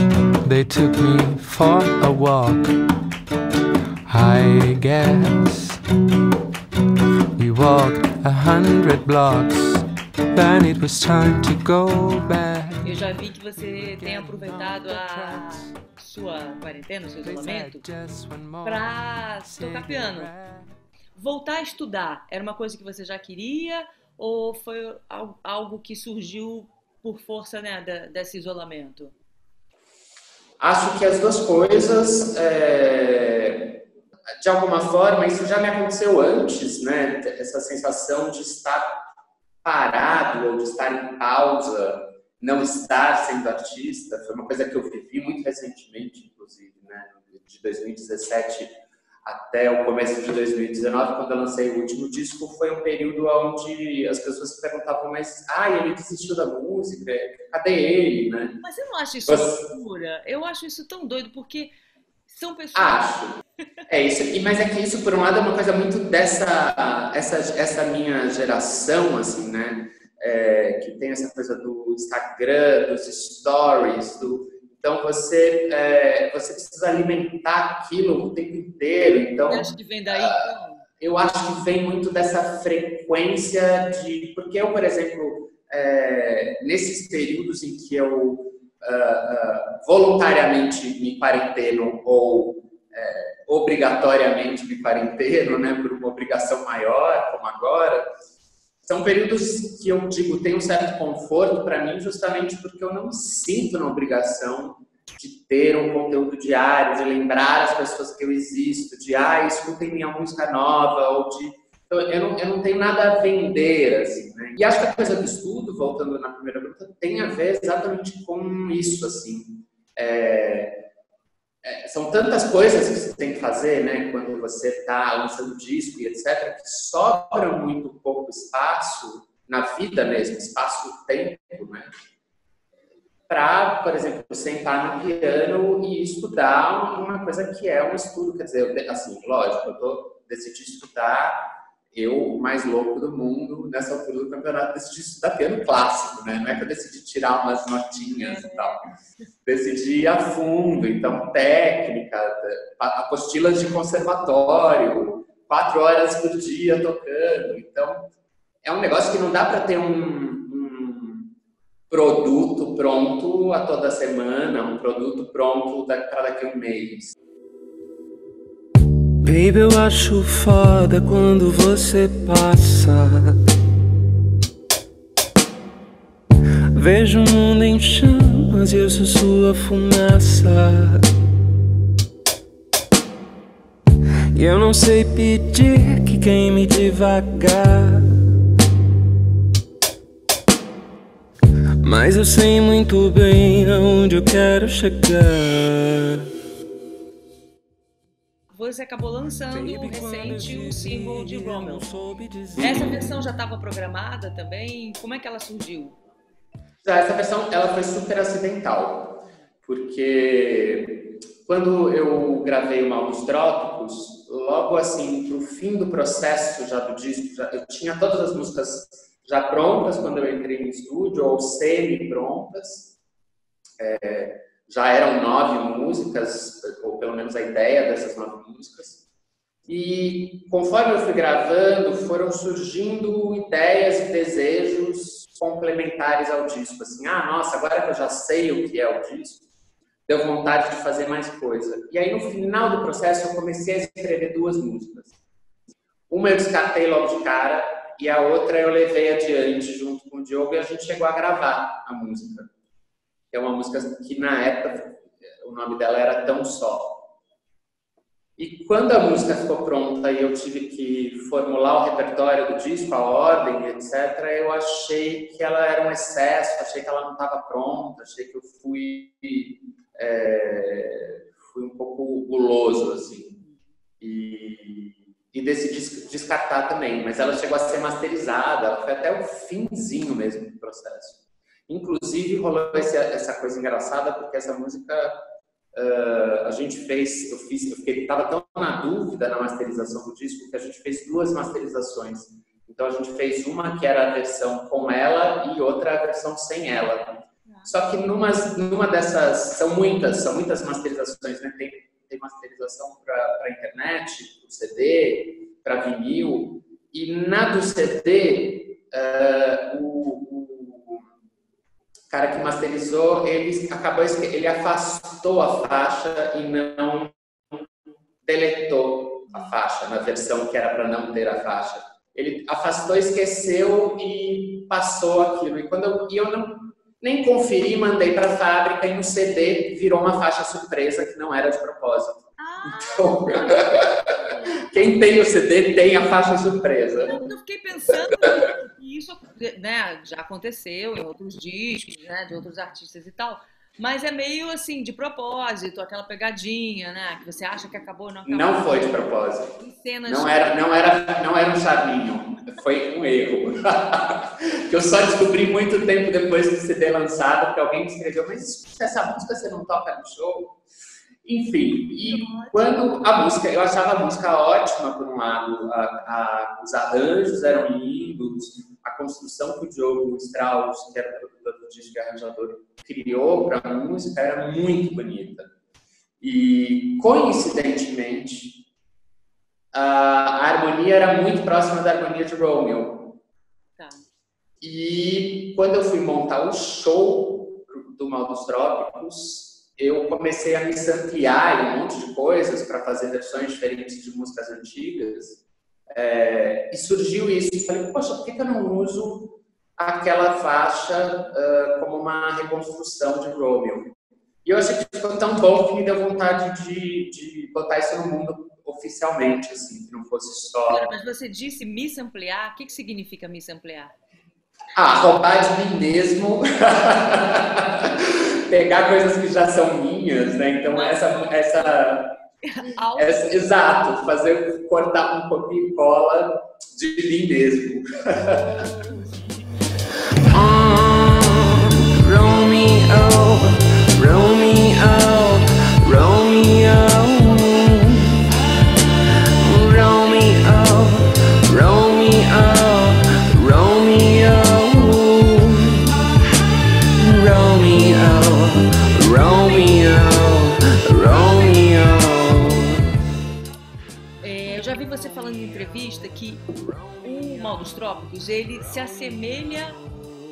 They took me for a walk. I guess we walked a hundred blocks. Then it was time to go back. Eu já vi que você tem aproveitado a sua quarentena, o seu isolamento, para tocar piano. Voltar a estudar era uma coisa que você já queria ou foi algo que surgiu por força né, desse isolamento? Acho que as duas coisas, é... de alguma forma, isso já me aconteceu antes, né? Essa sensação de estar parado ou de estar em pausa, não estar sendo artista, foi uma coisa que eu vivi muito recentemente, inclusive, né? De 2017 até o começo de 2019, quando eu lancei o último disco, foi um período onde as pessoas se perguntavam, mas, ah, ele desistiu da música, cadê ele, né? Mas eu não acho isso Você... loucura, eu acho isso tão doido, porque são pessoas... Acho, é isso, mas é que isso, por um lado, é uma coisa muito dessa, essa, essa minha geração, assim, né? É, que tem essa coisa do Instagram, dos stories, do então você é, você precisa alimentar aquilo o tempo inteiro. Então eu acho que vem daí. Uh, eu acho que vem muito dessa frequência de porque eu, por exemplo, é, nesses períodos em que eu uh, uh, voluntariamente me quarenteno ou é, obrigatoriamente me quarenteno, né, por uma obrigação maior, como agora, são períodos que eu digo tem um certo conforto para mim, justamente porque eu não me sinto na obrigação de ter um conteúdo diário, de lembrar as pessoas que eu existo, de ah, escutem minha música nova, ou de. Então, eu não, eu não tenho nada a vender, assim, né? E acho que a coisa do estudo, voltando na primeira pergunta, tem a ver exatamente com isso, assim. É, é, são tantas coisas que você tem que fazer, né, quando você está lançando disco e etc, que sobra muito pouco espaço na vida mesmo, espaço-tempo, né, para, por exemplo, sentar no piano e estudar uma coisa que é um estudo, quer dizer, assim, lógico, eu tô, decidi estudar eu, mais louco do mundo, nessa altura do campeonato, decidi estudar piano clássico, né? Não é que eu decidi tirar umas notinhas e tal. Decidi ir a fundo, então, técnica, apostilas de conservatório, quatro horas por dia tocando. Então, é um negócio que não dá para ter um, produto pronto a toda semana, um produto pronto para daqui a um mês. Baby, eu acho foda quando você passa. Vejo o mundo em chamas e eu sou sua fumaça. E eu não sei pedir que queime devagar. Mas eu sei muito bem aonde eu quero chegar você acabou lançando recente o single de Rommel. Essa versão já estava programada também? Como é que ela surgiu? Essa versão ela foi super acidental, porque quando eu gravei o Mal dos Trópicos, logo assim, pro fim do processo já do disco, já, eu tinha todas as músicas já prontas quando eu entrei no estúdio, ou semi-prontas. É, já eram nove músicas, ou pelo menos a ideia dessas nove músicas. E conforme eu fui gravando, foram surgindo ideias e desejos complementares ao disco. Assim, ah, nossa, agora que eu já sei o que é o disco, deu vontade de fazer mais coisa. E aí, no final do processo, eu comecei a escrever duas músicas. Uma eu descartei logo de cara, e a outra eu levei adiante junto com o Diogo e a gente chegou a gravar a música que é uma música que na época o nome dela era Tão Só. E quando a música ficou pronta e eu tive que formular o repertório do disco, a ordem, etc., eu achei que ela era um excesso, achei que ela não estava pronta, achei que eu fui, é, fui um pouco guloso, assim. E, e decidi descartar também, mas ela chegou a ser masterizada, foi até o finzinho mesmo do processo. Inclusive, rolou esse, essa coisa engraçada, porque essa música uh, a gente fez, eu fiz, eu fiquei, tava tão na dúvida na masterização do disco que a gente fez duas masterizações. Então, a gente fez uma que era a versão com ela e outra a versão sem ela. Só que numa, numa dessas, são muitas, são muitas masterizações, né? Tem, tem masterização para internet, para CD, para vinil, e na do CD, uh, o, o, cara que masterizou, ele acabou, ele afastou a faixa e não deletou a faixa na versão que era para não ter a faixa. Ele afastou, esqueceu e passou aquilo. E quando eu, e eu não, nem conferi, mandei para a fábrica e no CD virou uma faixa surpresa que não era de propósito. Ah, então, quem tem o CD tem a faixa surpresa. Eu, eu fiquei pensando que isso né, já aconteceu em outros discos, né, de outros artistas e tal. Mas é meio assim, de propósito, aquela pegadinha, né? Que você acha que acabou, não acabou. Não foi de propósito. Não era, não, era, não era um charminho. Foi um erro. que eu só descobri muito tempo depois de ser lançado, que alguém me escreveu, mas essa música você não toca no show? Enfim, e quando a música, eu achava a música ótima por um lado, a, a, os arranjos eram lindos, a construção que o Diogo Strauss, que era produtor do disco arranjador, criou para a música era muito bonita. E, coincidentemente, a harmonia era muito próxima da harmonia de Romeo. Tá. E quando eu fui montar o show do Mal dos Trópicos, eu comecei a me samplear em um monte de coisas para fazer versões diferentes de músicas antigas. É, e surgiu isso. E falei, poxa, por que, eu não uso aquela faixa uh, como uma reconstrução de Romeo? E eu achei que ficou tão bom que me deu vontade de, de botar isso no mundo oficialmente, assim, que não fosse só. Mas você disse me samplear, o que, que significa me samplear? Ah, roubar de mim mesmo. pegar coisas que já são minhas, né? Então essa essa, essa exato, fazer cortar um pouquinho e cola de mim mesmo. Mal dos Trópicos ele se assemelha